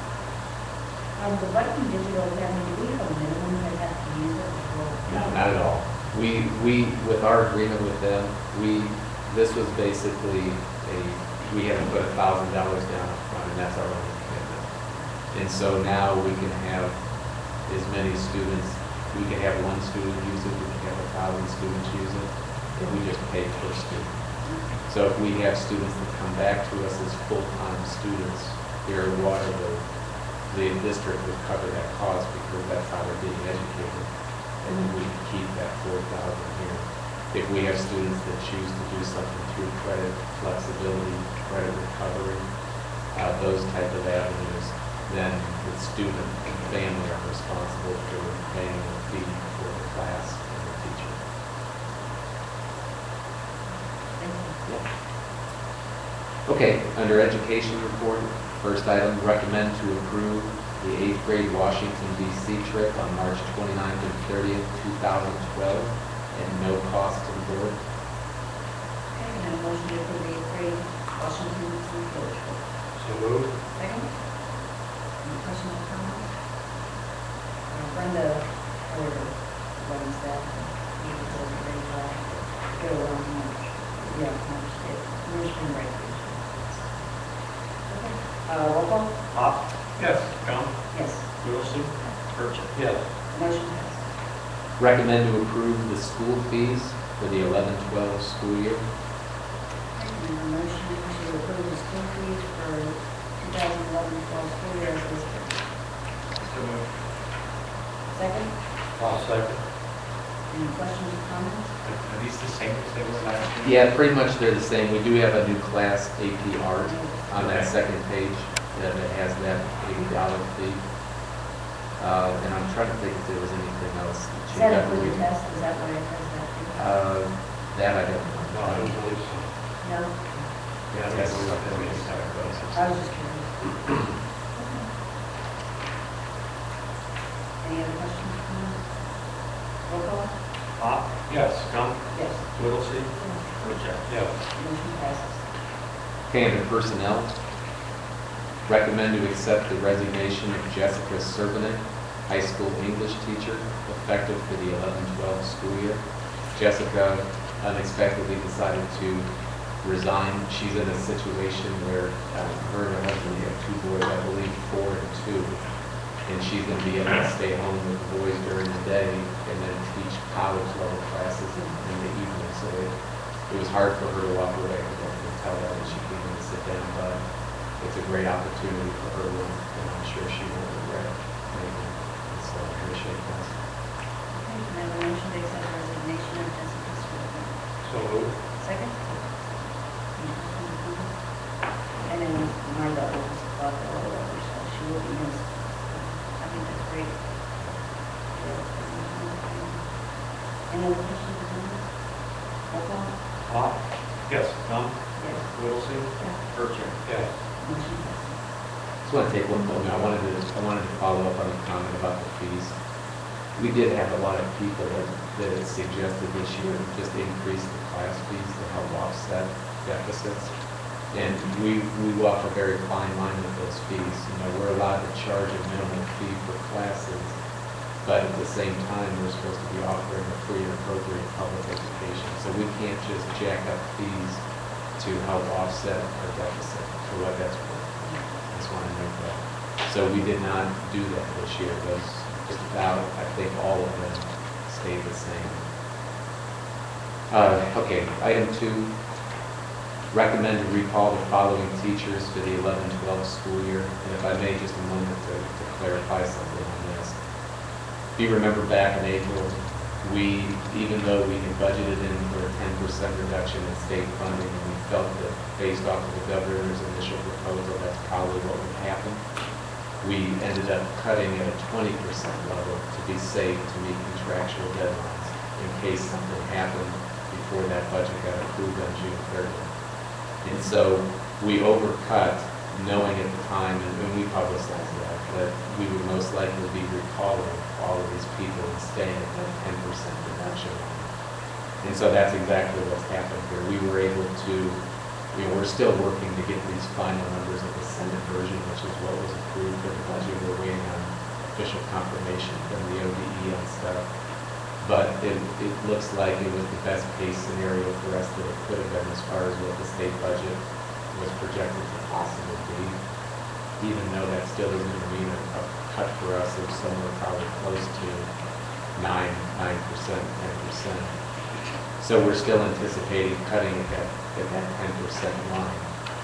Um, the Viking Digital Academy, do we have a minimum that have to use it before? No, not at all. We, we, with our agreement with them, we, this was basically a, we had to put a thousand dollars down upfront, and that's our only commitment. And so now we can have as many students, we can have one student use it, we can have a thousand students use it, and we just pay per student. So if we have students that come back to us as full-time students here in Waterloo, the district would cover that cost because that's how they're being educated. And then we keep that four thousand here. If we have students that choose to do something through credit flexibility, credit recovery, uh, those type of avenues, then the student and family are responsible for paying the fee for the class and the teacher. Thank you. Okay, under education report, first item, recommend to approve the eighth grade Washington DC trip on March 29th and thirtieth, two thousand twelve, and no cost to the board. Okay, can I have a motion to approve the eighth grade Washington D.C. field trip? So moved. Second? Any questions or comments? Uh, Brenda Porter runs that, he does a great job. Go around March, yeah, March, yeah, March spring break. Okay, uh, roll call? Pop, Yes. Jones, Yes, Wilson, Burchett. Yes. motion passes. Recommend to approve the school fees for the 11-12 school year. Okay, can I have a motion to approve the school fees for 2011-12 school year as listed? So moved. Second? I'll second. Any questions or comments? Are these the same as they were last year? Yeah, pretty much they're the same. We do have a new class, AP Art, on that second page, that it has that $80 fee. Uh, And I'm trying to think if there was anything else. that Is you that got include read. the test, is that why it has that? Uh, That I don't No, I don't know. believe so. No? Yeah, that's something we just have to go. I was just curious. Any other questions? comments? Roll call? Pop, Yes. Trump, Yes. Whittlesey, Purchase. Yes. Motion passes. Okay, under personnel, recommend to accept the resignation of Jessica Servant, high school English teacher, effective for the 11-12 school year. Jessica unexpectedly decided to resign. She's in a situation where um, her and her husband have two boys, I believe four and two. And she's going to be able to stay home with the boys during the day and then teach college level classes in in the evening. So it, it was hard for her to walk away. I can tell her that she came in to sit down, but it's a great opportunity for her, and I'm sure she won't regret anything. So I appreciate that. Okay, can I have a motion to accept the resignation of Jessica Swift? So moved. Second? And then my daughter was about to roll over, so she will be missed. I think that's great. Any other questions or comments? Roll call? Pop, yes, Trump, Yes. Whittlesey, Purchase. Yes. Motion passes. Just want to take one moment, I wanted to, I wanted to follow up on the comment about the fees. We did have a lot of people that, that had suggested this year just increase the class fees to help offset deficits. And we, we walk a very fine line with those fees, you know, we're allowed to charge a minimum fee for classes, but at the same time, we're supposed to be offering a free and appropriate public education. So we can't just jack up fees to help offset our deficit, for what that's worth. I just want to note that. So we did not do that this year, those, just about, I think all of them stayed the same. Uh, okay, item two, recommend to recall the following teachers for the 11-12 school year. And if I may, just a moment to to clarify something. If you remember back in April, we, even though we had budgeted in for a ten percent reduction in state funding, and we felt that based off of the governor's initial proposal, that's probably what would happen. We ended up cutting at a twenty percent level to be safe to meet contractual deadlines in case something happened before that budget got approved on June thirtieth. And so we overcut, knowing at the time, and and we publicized that, that we would most likely be recalling all of these people and staying at that ten percent reduction. And so that's exactly what's happened here. We were able to, you know, we're still working to get these final numbers of the Senate version, which is what was approved for the budget. We're waiting on official confirmation from the ODE on stuff. But it, it looks like it was the best case scenario for us that it could have been as far as what the state budget was projected to possibly be. Even though that still isn't going to mean a, cut for us of somewhere probably close to nine, nine percent, ten percent. So we're still anticipating cutting at that, at that ten percent line.